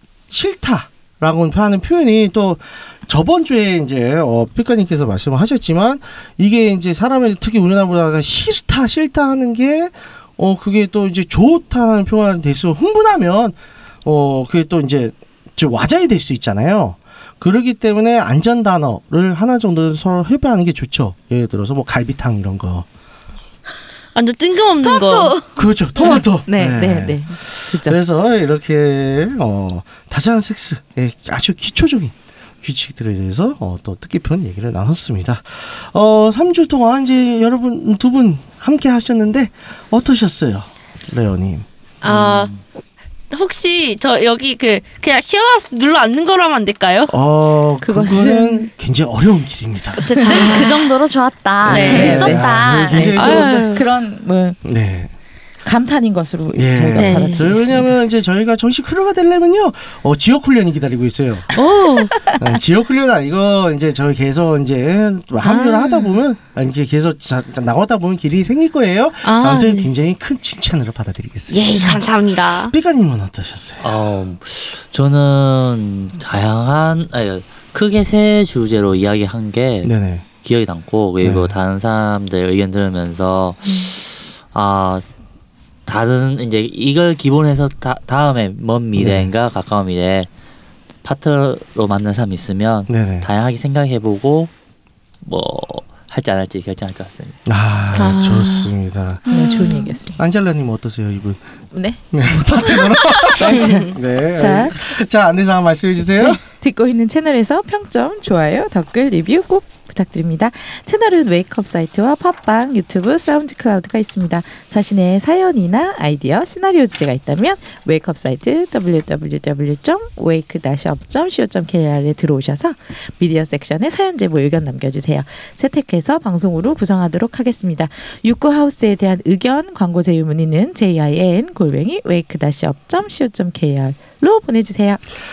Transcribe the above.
싫다 라고 하는 표현이 또 저번 주에 이제 어 피카님께서 말씀을 하셨지만 이게 이제 사람의 특히 우리나라보다 싫다 싫다 하는 게 어 그게 또 이제 좋다는 표현이 돼서 흥분하면 어 그게 또 이제 좀 와장이 될 수 있잖아요. 그러기 때문에 안전 단어를 하나 정도 서로 협의하는 게 좋죠. 예를 들어서 뭐 갈비탕 이런 거. 완전 뜬금없는 거. 그렇죠. 토마토. 네, 네, 네. 그렇죠. 그래서 이렇게 어, 다자간 섹스의 아주 기초적인 규칙들에 대해서 어, 또 뜻깊은 얘기를 나눴습니다. 어, 3주 동안 이제 여러분 두 분 함께 하셨는데 어떠셨어요, 레오님? 아 혹시 저 여기 그 그냥 히어스 눌러 앉는 거라면 안 될까요? 어, 그것은- 그거는 굉장히 어려운 길입니다. 어쨌든 그 정도로 좋았다. 네, 재밌었다. 네, 네. 굉장히 네. 좋은데. 그런 뭐 네. 감탄인 것으로 예. 저희가 네. 받아들이겠습니다. 왜냐하면 이제 저희가 정식 크루가 되려면요, 어, 지역 훈련이 기다리고 있어요. 오, 네, 지역 훈련 아니고 이제 저희 계속 이제 합류를 아. 하다 보면 이제 계속 자, 나가다 보면 길이 생길 거예요. 아, 아무튼 네. 굉장히 큰 칭찬으로 받아들이겠습니다. 예 감사합니다. 삐가님은 어떠셨어요? 어, 저는 다양한 아니, 크게 세 주제로 이야기한 게 네네. 기억이 남고 그리고 네. 다른 사람들 의견 들으면서 아 다른 이제 이걸 기본해서 다, 다음에 먼 미래인가 가까운 미래 파트너로 만난 사람 있으면 네네. 다양하게 생각해보고 뭐 할지 안 할지 결정할 것 같습니다. 아, 아. 좋습니다. 네, 좋은 얘기였습니다. 안젤라님 어떠세요 이분? 네. 네, 파트너로. 맞아요. 네. 자, 자 안내 사항 말씀해 주세요. 듣고 있는 채널에서 평점, 좋아요, 댓글, 리뷰 꼭 부탁드립니다. 채널은 웨이크업 사이트와 팟빵, 유튜브, 사운드 클라우드가 있습니다. 자신의 사연이나 아이디어, 시나리오 주제가 있다면 웨이크업 사이트 www.wake-up.co.kr에 들어오셔서 미디어 섹션에 사연 제보 의견 남겨주세요. 채택해서 방송으로 구성하도록 하겠습니다. 육구하우스에 대한 의견, 광고 제휴 문의는 jin 골뱅이 wake-up.co.kr로 보내주세요.